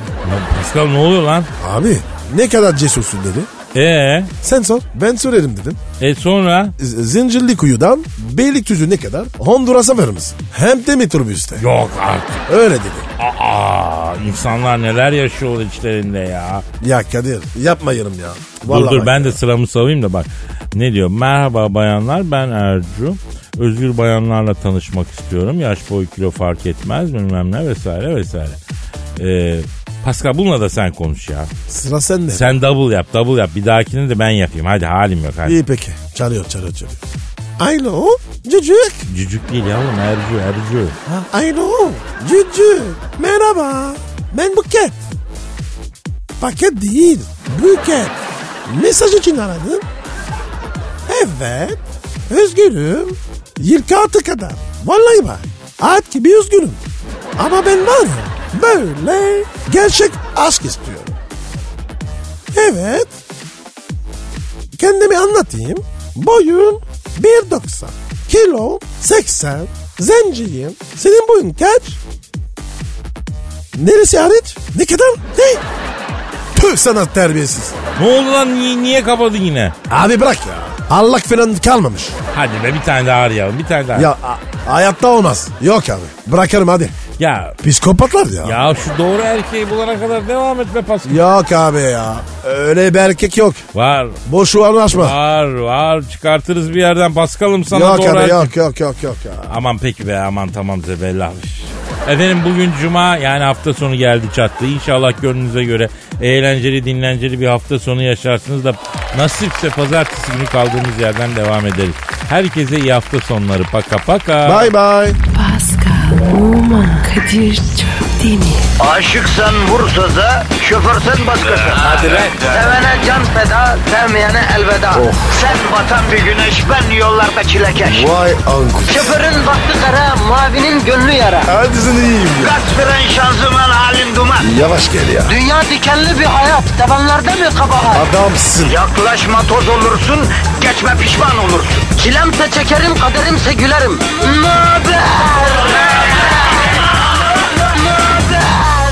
Ya Pascal ne oluyor lan? Abi ne kadar cesursun dedi. Ee, Sen sor ben söylerim dedim. e sonra? Z- Zincirli kuyudan Beylikdüzü ne kadar? Honduras'a veririz. Hem de metrobüste. Yok artık. Öyle dedi. Aa, insanlar neler yaşıyor içlerinde ya. Ya Kadir yapma yarım ya. Dur Vallahi dur bak ben ya. de sıramı savayım da bak. Ne diyor? Merhaba bayanlar ben Ercu. Özgür bayanlarla tanışmak istiyorum. Yaş boy kilo fark etmez bilmem ne vesaire vesaire. Ee, Pascal bununla da sen konuş ya. Sıra sende. Sen double yap double yap. Bir dahakini de ben yapayım. Hadi halim yok hadi. İyi peki. Çalıyor çalıyor çalıyor. Alo cücük. Cücük değil yavrum Ercu Ercu. Alo cücük. Merhaba. Ben Buket. Paket değil. Buket. Mesaj için aradım. Evet. Özgürüm. 26 kadar. Vallahi bak. At gibi özgürüm. Ama ben var ya böyle gerçek aşk istiyorum. Evet. Kendimi anlatayım. Boyum 1.90. Kilo 80. Zenciyim. Senin boyun kaç? Neresi hariç? Ne kadar? Ne? Tüh sana terbiyesiz. Ne oldu lan niye, niye kapadın yine? Abi bırak ya. Allah falan kalmamış. Hadi be bir tane daha arayalım bir tane daha. Ya, Ya a- hayatta olmaz. Yok abi. Bırakarım hadi. ya, Psikopatlar ya. şu doğru erkeği bulana kadar devam et be Pascal. Yok abi ya. Öyle bir erkek yok. Var Boş uğraşma. var var çıkartırız bir yerden Pascal'ım sana Yok doğru abi erkeği yok yok yok yok ya. Aman peki be aman tamam Zebella. Efendim bugün cuma yani hafta sonu geldi çattı. İnşallah gönlünüze göre eğlenceli dinlenceli bir hafta sonu yaşarsınız da nasipse pazartesi günü kaldığımız yerden devam ederiz. Herkese iyi hafta sonları paka paka. Bye bye. Pascal, Oman, Kadir çok değil mi? Aşıksan vursa da, şoförsen başkasın. Hadi Sevene can feda, sevmeyene elveda. Sen batan bir güneş, ben yollarda çilekeş. Vay anku. Şoförün baktı kara, mavinin gönlü yara. Hadi sen iyiyim ya. Kasperen şanzıman halin duman. Yavaş gel ya. Dünya dikenli bir hayat, sevenlerde mi kabahar? Adamsın. Yaklaşma toz olursun, geçme pişman olursun. Çilemse çekerim, kaderimse gülerim. Möber!